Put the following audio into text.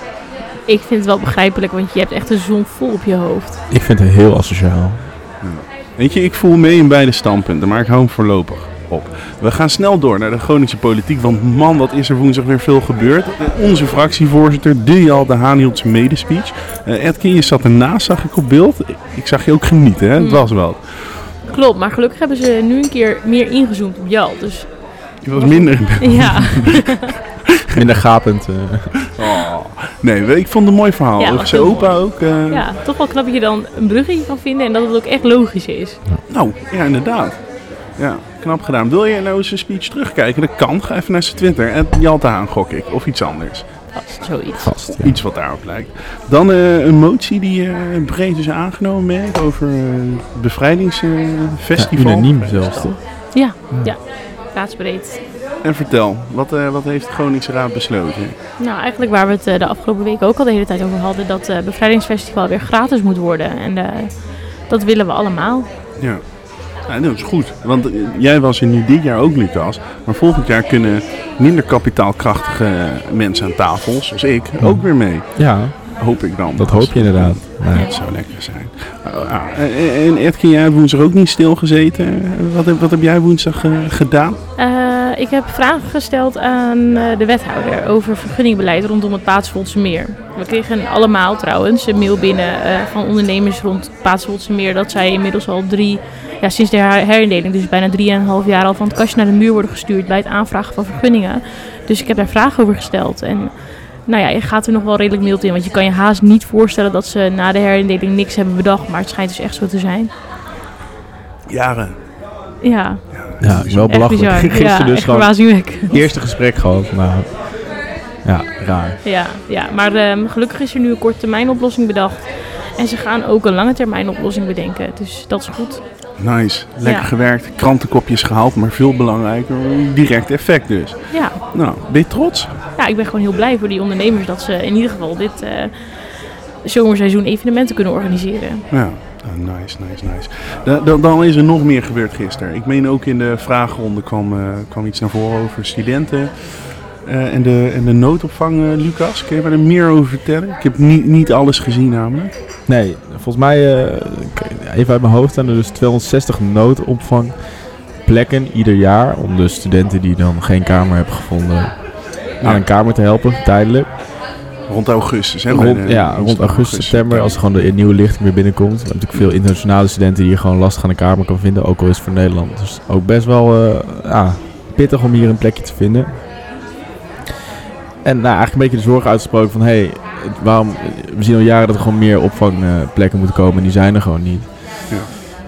Ik vind het wel begrijpelijk, want je hebt echt een zon vol op je hoofd. Ik vind het heel asociaal. Weet je, ik voel mee in beide standpunten, maar ik hou hem voorlopig op. We gaan snel door naar de Groningse politiek, want man, wat is er woensdag weer veel gebeurd. Onze fractievoorzitter, de Jal de Haan, hield zijn medespeech. Uh, Edkin, je zat ernaast, zag ik op beeld. Ik zag je ook genieten, hè? Het Mm. was wel. Klopt, maar gelukkig hebben ze nu een keer meer ingezoomd op Jal. Dus Je was minder... ja, Minder gapend. eh. Oh. Nee, ik vond het een mooi verhaal. Ja, was zijn heel opa mooi. ook. eh, ja, toch wel knap dat je dan een bruggetje kan vinden en dat het ook echt logisch is. Nou, ja, inderdaad. Ja, knap gedaan. Wil je nou eens een speech terugkijken? Dat kan. Ga even naar zijn Twitter. En Jalte Haan gok ik. Of iets anders. Vast, zoiets. Vast. ja. Iets wat daarop lijkt. Dan eh, een motie die eh, breed is aangenomen, merk, over uh, bevrijdingsfestival. Ja, unaniem zelfs, toch? Ja, ja. Raadsbreed. en vertel, wat, uh, wat heeft de Groningse Raad besloten? Nou, eigenlijk waar we het uh, de afgelopen weken ook al de hele tijd over hadden, dat het uh, bevrijdingsfestival weer gratis moet worden. En uh, dat willen we allemaal. Ja. Ja, dat is goed. Want uh, jij was er nu dit jaar ook, Lucas. Maar volgend jaar kunnen minder kapitaalkrachtige mensen aan tafel, zoals ik, Ja. ook weer mee. Ja, Hoop ik dan. dat hoop je inderdaad. Dat zou lekker zijn. Uh, uh, en Edkin, jij hebt woensdag ook niet stilgezeten. Wat heb, wat heb jij woensdag uh, gedaan? Ik heb vragen gesteld aan eh, de wethouder over vergunningbeleid rondom het Paatswoldse Meer. We kregen allemaal trouwens een mail binnen eh, van ondernemers rond het Meer dat zij inmiddels al drie, ja, sinds de her herindeling, dus bijna drieënhalf jaar al van het kastje naar de muur worden gestuurd bij het aanvragen van vergunningen. Dus ik heb daar vragen over gesteld. En nou ja, je gaat er nog wel redelijk mild in. Want je kan je haast niet voorstellen dat ze na de herindeling niks hebben bedacht. Maar het schijnt dus echt zo te zijn. Jaren. Ja. Ja, wel belachelijk. Bizar. Gisteren ja, dus gewoon waanzinnig. eerste gesprek gehad. Nou, ja, raar. Ja, ja. maar um, gelukkig is er nu een korte termijn oplossing bedacht. En ze gaan ook een lange termijn oplossing bedenken. Dus dat is goed. Nice. Lekker Ja. gewerkt. Krantenkopjes gehaald. Maar veel belangrijker, direct effect dus. Ja. Nou, ben je trots? ja, ik ben gewoon heel blij voor die ondernemers dat ze in ieder geval dit uh, zomerseizoen evenementen kunnen organiseren. Ja. Oh, nice, nice, nice. Da da dan is er nog meer gebeurd gisteren. Ik meen ook in de vraagronde kwam, uh, kwam iets naar voren over studenten uh, en, de, en de noodopvang, uh, Lucas. Kun je er meer over vertellen? Ik heb niet, niet alles gezien namelijk. Nee, volgens mij, uh, even uit mijn hoofd, staan er dus 260 noodopvangplekken ieder jaar. Om de studenten die dan geen kamer hebben gevonden aan een kamer te helpen, tijdelijk. Rond augustus, hè? Rond, de, ja, rond augustus, september, als er gewoon de nieuwe lichting weer binnenkomt. We hebben natuurlijk veel internationale studenten die hier gewoon lastig aan een kamer kan vinden, ook al is het voor Nederland. Dus ook best wel uh, ja, pittig om hier een plekje te vinden. En nou, eigenlijk een beetje de zorg uitgesproken van, hé, hey, waarom, we zien al jaren dat er gewoon meer opvangplekken moeten komen en die zijn er gewoon niet. Ja.